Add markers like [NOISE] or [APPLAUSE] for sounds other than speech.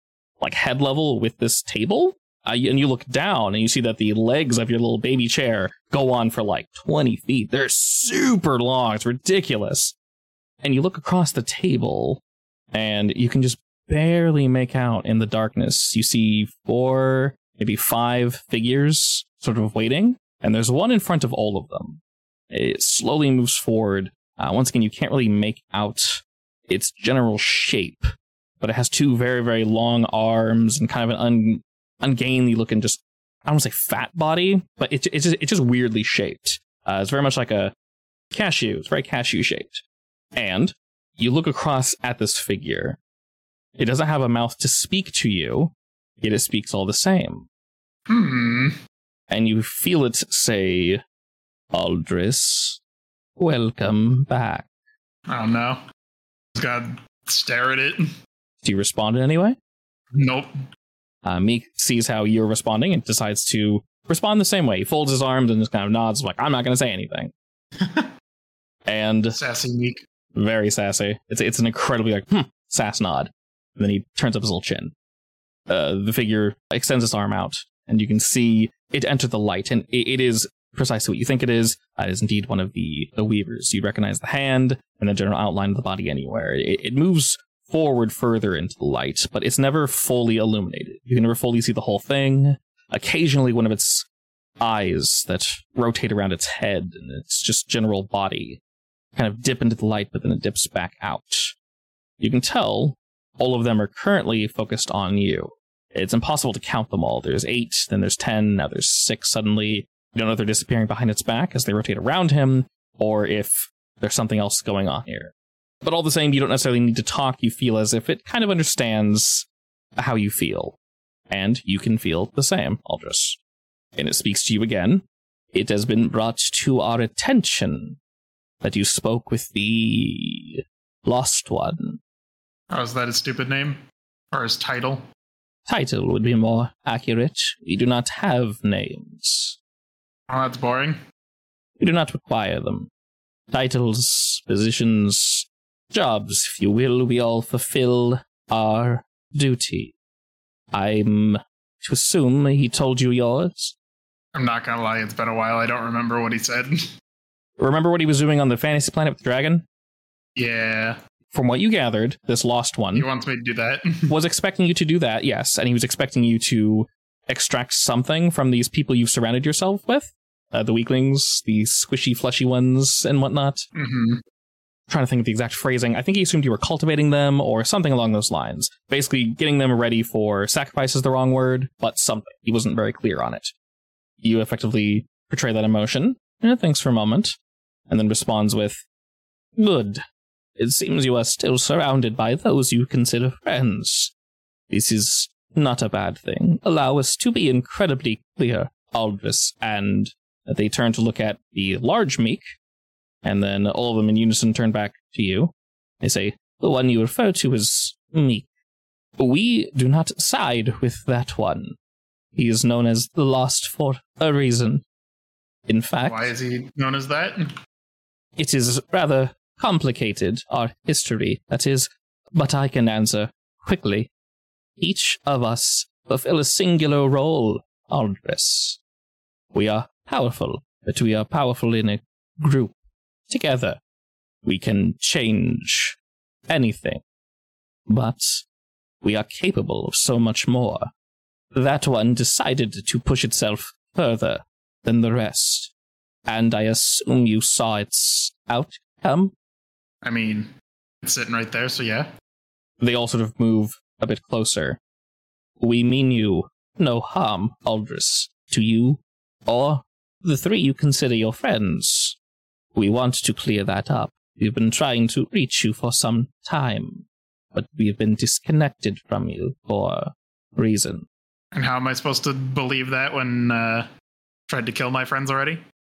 like head level with this table. Uh, you- and you look down and you see that the legs of your little baby chair go on for like 20 feet. They're super long. It's ridiculous. And you look across the table and you can just barely make out in the darkness. You see four, maybe five figures sort of waiting, and there's one in front of all of them. It slowly moves forward. Uh, once again, you can't really make out its general shape, but it has two very, very long arms and kind of an un- ungainly looking, just, I don't want to say fat body, but it, it's, just, it's just weirdly shaped. Uh, it's very much like a cashew. It's very cashew shaped. And you look across at this figure. It doesn't have a mouth to speak to you, yet it speaks all the same. Hmm. And you feel it say, Aldris, welcome back. I don't know. Just gotta stare at it. Do you respond in any way? Nope. Uh, Meek sees how you're responding and decides to respond the same way. He folds his arms and just kind of nods, like, I'm not going to say anything. and Sassy meek. very sassy. It's, it's an incredibly, like, hmm, sass nod. And then he turns up his little chin. Uh, the figure extends its arm out, and you can see it enter the light, and it, it is precisely what you think it is. Uh, It is indeed one of the, the weavers. You recognize the hand and the general outline of the body anywhere. It, it moves forward further into the light, but it's never fully illuminated. You can never fully see the whole thing. Occasionally, one of its eyes that rotate around its head and its just general body kind of dip into the light, but then it dips back out. You can tell all of them are currently focused on you. It's impossible to count them all. There's eight, then there's ten, now there's six suddenly. You don't know if they're disappearing behind its back as they rotate around him, or if there's something else going on here. But all the same, you don't necessarily need to talk. You feel as if it kind of understands how you feel. And you can feel the same, Aldris. And it speaks to you again. It has been brought to our attention that you spoke with the Lost One. Oh, is that his stupid name? Or his title? Title would be more accurate. We do not have names. Oh, that's boring. We do not require them. Titles, positions, jobs, if you will, we all fulfill our duty. I'm to assume he told you yours. I'm not gonna lie, it's been a while. I don't remember what he said. [LAUGHS] Remember what he was doing on the fantasy planet with the dragon? yeah. From what you gathered, this lost one He wants me to do that. [LAUGHS] was expecting you to do that, yes, and he was expecting you to extract something from these people you've surrounded yourself with. Uh, the weaklings, the squishy, fleshy ones, and whatnot. hmm trying to think of the exact phrasing. I think he assumed you were cultivating them or something along those lines. Basically, getting them ready for sacrifice is the wrong word, but something. He wasn't very clear on it. You effectively portray that emotion, and it thinks for a moment, and then responds with, Good. It seems you are still surrounded by those you consider friends. This is not a bad thing. Allow us to be incredibly clear, Aldris. And they turn to look at the large meek, and then all of them in unison turn back to you. They say, The one you refer to is Meek. We do not side with that one. He is known as the Lost for a reason. In fact, Why is he known as that? it is rather complicated, our history, that is, but I can answer quickly. Each of us fulfill a singular role, Aldris. We are powerful, but we are powerful in a group. Together, we can change anything. But we are capable of so much more. That one decided to push itself further than the rest and I assume you saw its outcome. I mean, it's sitting right there, so yeah. They all sort of move a bit closer. We mean you no harm, Aldris, to you or the three you consider your friends. We want to clear that up. We've been trying to reach you for some time, but we've been disconnected from you for reason. And how am I supposed to believe that when uh tried to kill my friends already?